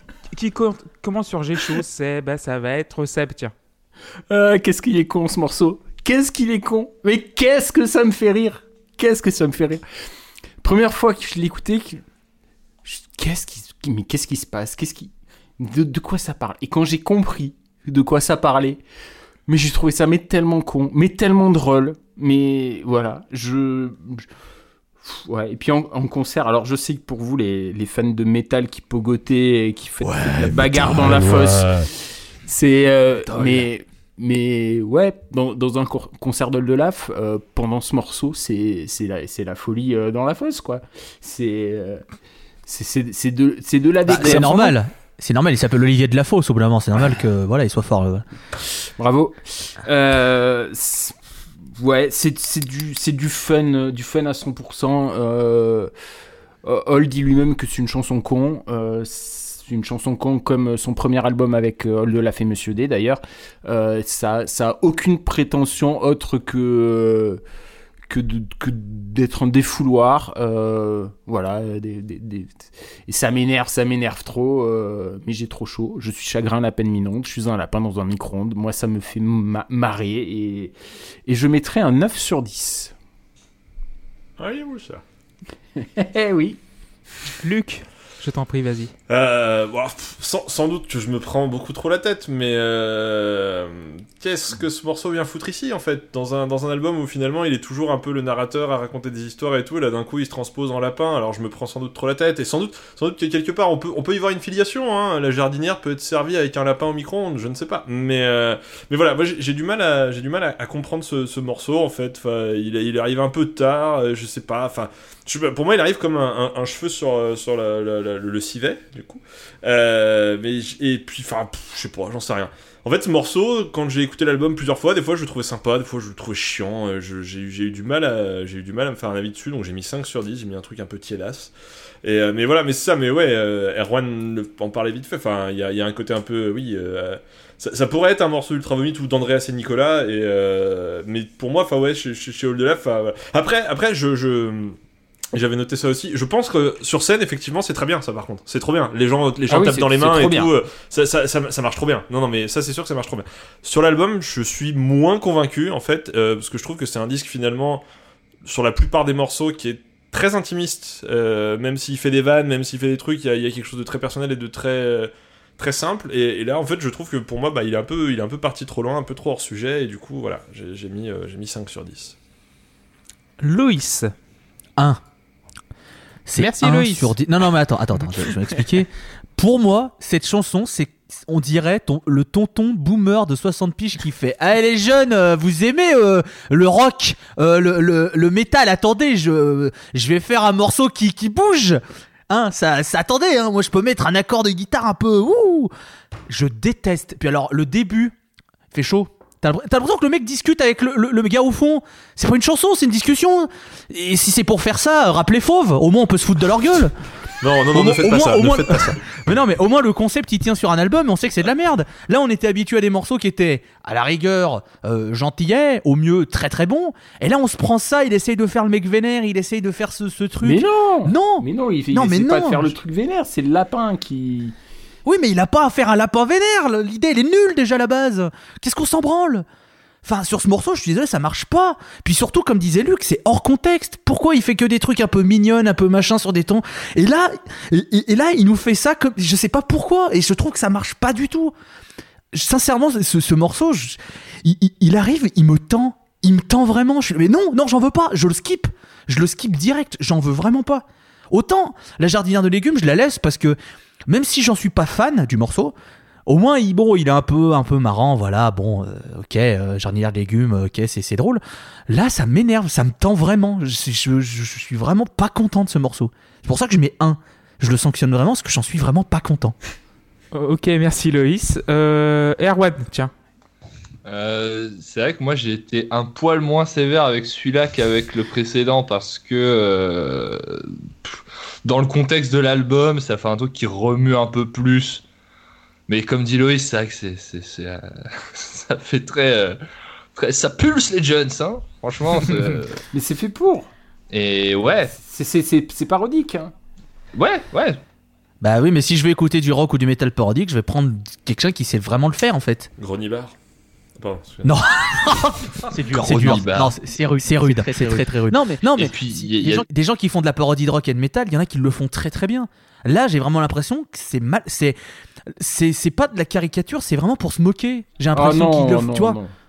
Qui co- commence sur G c'est bah, ça va être Seb, tiens. Euh, Qu'est-ce qu'il est con ce morceau? Qu'est-ce qu'il est con? Mais qu'est-ce que ça me fait rire? Qu'est-ce que ça me fait rire? Première fois que je l'ai écouté, que- je- qu'est-ce qui, mais qu'est-ce qui se passe? Qu'est-ce qui, de, de quoi ça parle? Et quand j'ai compris de quoi ça parlait, mais j'ai trouvé ça mais tellement con, mais tellement drôle, mais voilà, je, ouais. Et puis en, en concert, alors je sais que pour vous les, les fans de métal qui pogotaient et qui font de la bagarre dans la fosse, c'est euh, mais mais ouais, dans, dans un concert d'Oldelaf, euh, pendant ce morceau, c'est c'est la, c'est la folie euh, dans la fosse, quoi. C'est euh, c'est- de, c'est de la Bah, c'est normal. C'est normal, il s'appelle Olivier de la Fosse au bout d'un moment, c'est normal que voilà, il soit fort. euh. Bravo. Euh, ouais, c'est c'est du, c'est du fun, du fun à 100%. Euh, Hall dit lui-même que c'est une chanson con. Euh, c'est une chanson con comme son premier album avec Hall de la fait Monsieur D d'ailleurs. Ça, ça a aucune prétention autre que que de- que d'être un défouloir. Euh, voilà, des- des- des- et ça m'énerve, ça m'énerve trop. euh, mais j'ai trop chaud. Je suis chagrin à peine minonde. Je suis un lapin dans un micro-ondes. Moi, ça me fait ma- marrer et et je mettrai un 9 sur 10. Ah, il est où ça Eh oui. Luc, je t'en prie, vas-y. Euh, sans, doute que je me prends beaucoup trop la tête, mais euh, qu'est-ce que ce morceau vient foutre ici en fait? Dans un, dans un album où finalement il est toujours un peu le narrateur à raconter des histoires et tout, et là d'un coup il se transpose en lapin, alors je me prends sans doute trop la tête, et sans doute, sans doute que quelque part on peut, on peut y voir une filiation, hein. la jardinière peut être servie avec un lapin au micro-ondes, je ne sais pas, mais, euh, mais voilà, moi j'ai du mal, à, j'ai du mal à, comprendre ce, ce morceau en fait, enfin, il, il arrive un peu tard, euh, je sais pas, enfin. Pour moi, il arrive comme un, un- cheveu sur, euh, sur le civet, du coup. Euh, mais et puis, enfin, je sais pas, j'en sais rien. En fait, ce morceau, quand j'ai écouté l'album plusieurs fois, des fois je le trouvais sympa, des fois je le trouvais chiant. euh, J'ai eu- du mal à, j'ai eu du mal à me faire un avis dessus, donc j'ai mis 5 sur 10. J'ai mis un truc un peu tiédasse. Et mais voilà, mais c'est ça. Mais ouais, euh, Erwan en parlait vite fait. Enfin, il y a, y a un côté un peu, oui. ça, pourrait être un morceau ultra vomite ou d'Andreas et Nicolas. Et mais pour moi, enfin ouais, chez, chez, chez voilà. Après, après, je j'avais noté ça aussi. Je pense que sur scène, effectivement, c'est très bien, ça par contre. C'est trop bien. Les gens, les gens Ah oui, tapent dans les mains et bien. tout. euh, Ça, ça, ça, ça marche trop bien. Non, non, mais ça, c'est sûr que ça marche trop bien. Sur l'album, je suis moins convaincu, en fait, euh, parce que je trouve que c'est un disque finalement, sur la plupart des morceaux, qui est très intimiste. euh, même s'il fait des vannes, même s'il fait des trucs, il y, a- il y a quelque chose de très personnel et de très très simple. Et, et là, en fait, je trouve que pour moi, bah, il est un peu, il est un peu parti trop loin, un peu trop hors sujet. Et du coup, voilà, j'ai mis, euh, j'ai mis 5 sur 10. Loïs. 1. C'est Merci, 1 Loïs. sur 10. Non, non, mais attends, attends, attends, je, je vais m'expliquer. Pour moi, cette chanson, c'est, on dirait ton, le tonton boomer de 60 piges qui fait Ah, les jeunes, euh, vous aimez euh, le rock, euh, le, le, le métal, attendez, je, je vais faire un morceau qui, qui bouge. Hein, ça, ça, attendez, hein, moi je peux mettre un accord de guitare un peu. Ouh je déteste. Puis alors, le début fait chaud. T'as l'impression que le mec discute avec le, le- le gars au fond. C'est pas une chanson, c'est une discussion. Et si c'est pour faire ça, rappelez Fauve. Au moins, on peut se foutre de leur gueule. Non, non, Au non, ne faites au pas moins- ça. au Ne moins- faites pas ça. Mais non, mais au moins le concept il tient sur un album et on sait que c'est de la merde. Là, on était habitué à des morceaux qui étaient à la rigueur euh, gentillets, au mieux très très bons. Et là, on se prend ça, il essaye de faire le mec vénère, il essaye de faire ce, ce truc. Mais non non, Mais non, il, fait, Non, il mais essaie pas non. de faire le truc vénère, c'est le lapin qui. Oui, mais il a pas à faire un lapin vénère. L'idée, elle est nulle déjà à la base. Qu'est-ce qu'on s'en branle? Enfin, sur ce morceau, je suis désolé, ça marche pas. Puis surtout, comme disait Luc, c'est hors contexte. Pourquoi il fait que des trucs un peu mignons, un peu machin sur des tons? Et là, et, là, il nous fait ça comme, je sais pas pourquoi. Et je trouve que ça marche pas du tout. Sincèrement, ce, ce morceau, il, arrive, il me tend, il me tend vraiment. Mais non, non, j'en veux pas. Je le skip. Je le skip direct. J'en veux vraiment pas. Autant la jardinière de légumes, je la laisse parce que même si j'en suis pas fan du morceau, au moins il, bon, il est un peu, un peu marrant, voilà, bon, euh, ok, euh, jardinière de légumes, ok, c'est, drôle. Là, ça m'énerve, ça me tend vraiment. Je suis vraiment pas content de ce morceau. C'est pour ça que je mets un. Je le sanctionne vraiment parce que j'en suis vraiment pas content. Ok, merci Loïs. Euh, Erwan, tiens. Euh, c'est vrai que moi j'ai été un poil moins sévère avec celui-là qu'avec le précédent parce que euh, dans le contexte de l'album, ça fait un truc qui remue un peu plus. Mais comme dit Loïs, c'est vrai que c'est, c'est- c'est, euh, ça fait très, euh, très- Ça pulse les jeunes, hein Franchement. c'est- Mais c'est fait pour. Et ouais, C'est- C'est c'est- c'est parodique. Hein. ouais, ouais. Bah oui, mais si je veux écouter du rock ou du metal parodique, je vais prendre quelqu'un qui sait vraiment le faire en fait. Grognibar. Non. C'est dur, c'est dur. Non, rude, c'est rude, c'est très très rude. Non mais non mais Et puis, y a- des, y a- gens, des gens qui font de la parodie de rock et de métal, il y en a qui le font très très bien. Là, j'ai vraiment l'impression que c'est mal, c'est c'est c'est pas de la caricature, c'est vraiment pour se moquer. J'ai Ah l'impression qu'il le, non, tu vois. non.